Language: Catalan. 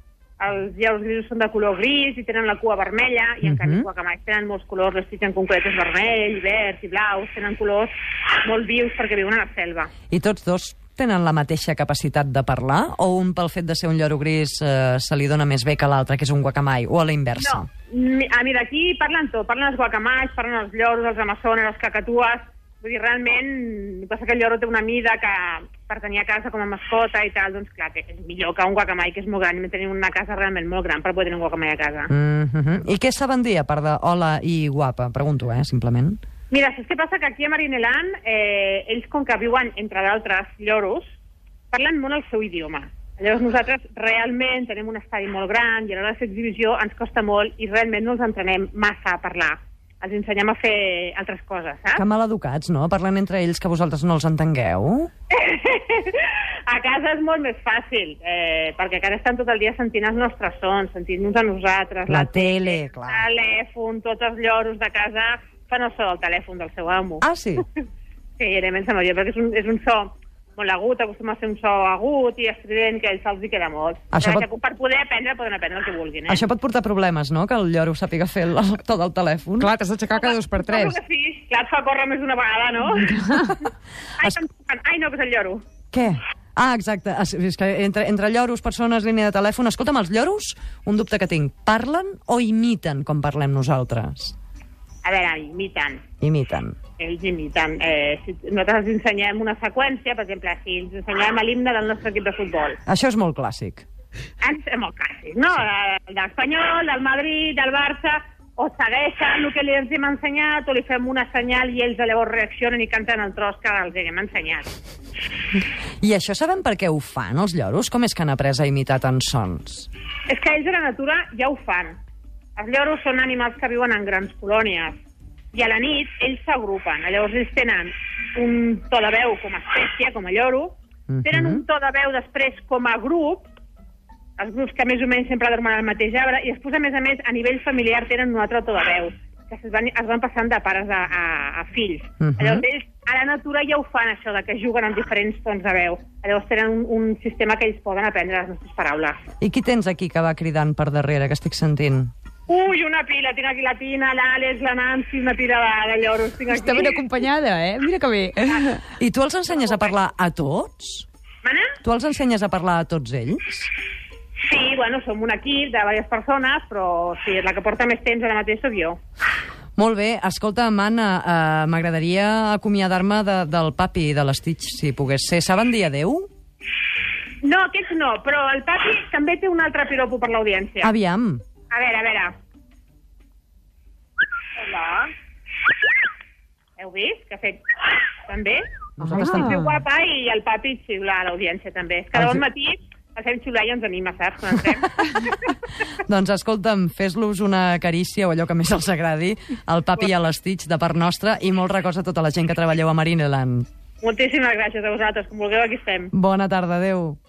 els lloros grisos són de color gris i tenen la cua vermella, i en Mhm. canvi els guacamalls tenen molts colors, l'estit en concret és vermell, verd i blaus, tenen colors molt vius perquè viuen a la selva. I tots dos tenen la mateixa capacitat de parlar? O un, pel fet de ser un lloro gris, eh, se li dona més bé que l'altre, que és un guacamai? O a la inversa? No, mi- a mira, aquí parlen tot, parlen els guacamalls, parlen els lloros, els amazones, els cacatues, vull dir, realment, el que passa que el lloro té una mida que per tenir a casa com a mascota i tal, doncs clar, que és millor que un guacamall, que és molt gran, i tenir una casa realment molt gran per poder tenir un guacamall a casa. Mm. Mm -hmm. I què saben dir, a part de hola i guapa? Pregunto, eh, simplement. Mira, saps què passa? Que aquí a Marineland, eh, ells com que viuen, entre d'altres, lloros, parlen molt el seu idioma. Llavors nosaltres realment tenim un estadi molt gran i a l'hora de fer exhibició ens costa molt i realment no els entrenem massa a parlar. Els ensenyem a fer altres coses, saps? Que maleducats, no? Parlen entre ells que vosaltres no els entengueu. A casa és molt més fàcil, eh, perquè a casa estan tot el dia sentint els nostres sons, sentint-nos a nosaltres. La tele, clar. El telèfon, tots els lloros de casa fan el so del telèfon del seu amo. Ah, sí? Sí, era menys majoria, perquè és un, és un so molt agut, acostuma a ser un so agut i estrident, que a ells se'ls hi queda molt. Això Això pot- pot... Per poder aprendre, poden aprendre el que vulguin. Eh? Això pot portar problemes, no?, que el lloro sàpiga fer el, el to del telèfon. Clar, t'has d'aixecar cada dos per tres. Suposo que sí, clar, et fa córrer més d'una vegada, no? ai, que em toquen. ai, no, que és el lloro. Què? Ah, exacte. Es- És que entre, entre lloros, persones, línia de telèfon... Escolta'm, els lloros, un dubte que tinc, parlen o imiten com parlem nosaltres? A veure, imiten. Imiten. ells imiten. Eh, si nosaltres els ensenyem una seqüència, per exemple, si els ensenyem l'himne del nostre equip de futbol, Això és molt clàssic. ens és molt clàssic, no? El de l'Espanyol, del Madrid, del Barça, o segueixen el que li ens hem ensenyat, o li fem una senyal i ells llavors reaccionen i canten el tros que els hem ensenyat. I això sabem per què ho fan, els lloros? Com és que han après a imitar tants sons? És que ells a la natura ja ho fan. Els lloros són animals que viuen en grans colònies i a la nit ells s'agrupen. Llavors ells tenen un to de veu com a espècie, com a lloro, tenen Mhm. un to de veu després com a grup els grups que més o menys sempre dormen al mateix arbre, i després, a més a més, a nivell familiar tenen un altre to de veu, que es van, es van passant de pares a, a, a fills. Uh Mhm. -huh. Llavors, ells a la natura ja ho fan, això, de que juguen amb diferents tons de veu. Llavors tenen un, un sistema que ells poden aprendre les nostres paraules. I qui tens aquí que va cridant per darrere, que estic sentint? Ui, una pila, tinc aquí la Tina, l'Àlex, la Nancy, una pila de, de lloros, tinc aquí. Està ben acompanyada, eh? Mira que bé. I tu els ensenyes a parlar a tots? Mana? Tu els ensenyes a parlar a tots ells? Sí, bueno, som un equip de diverses persones, però sí, la que porta més temps ara mateix sóc jo. Molt bé, escolta, Mana, eh, m'agradaria acomiadar-me de, del papi i de l'Estitx, si pogués ser. Saben dir adeu? No, aquests no, però el papi també té un altre piropo per l'audiència. Aviam. A veure, a veure. Hola. Heu vist que ha fet també? Nosaltres Ah. també. Feu guapa i el papi xiula a l'audiència també. És que de bon matí el fem xiular i ens anima, saps? Quan entrem. Doncs escolta'm, fes-los una carícia o allò que més els agradi, al papi i a l'Estitx de part nostra i molt records a tota la gent que treballeu a Marineland. Moltíssimes gràcies a vosaltres. Com vulgueu, aquí estem. Bona tarda, adeu.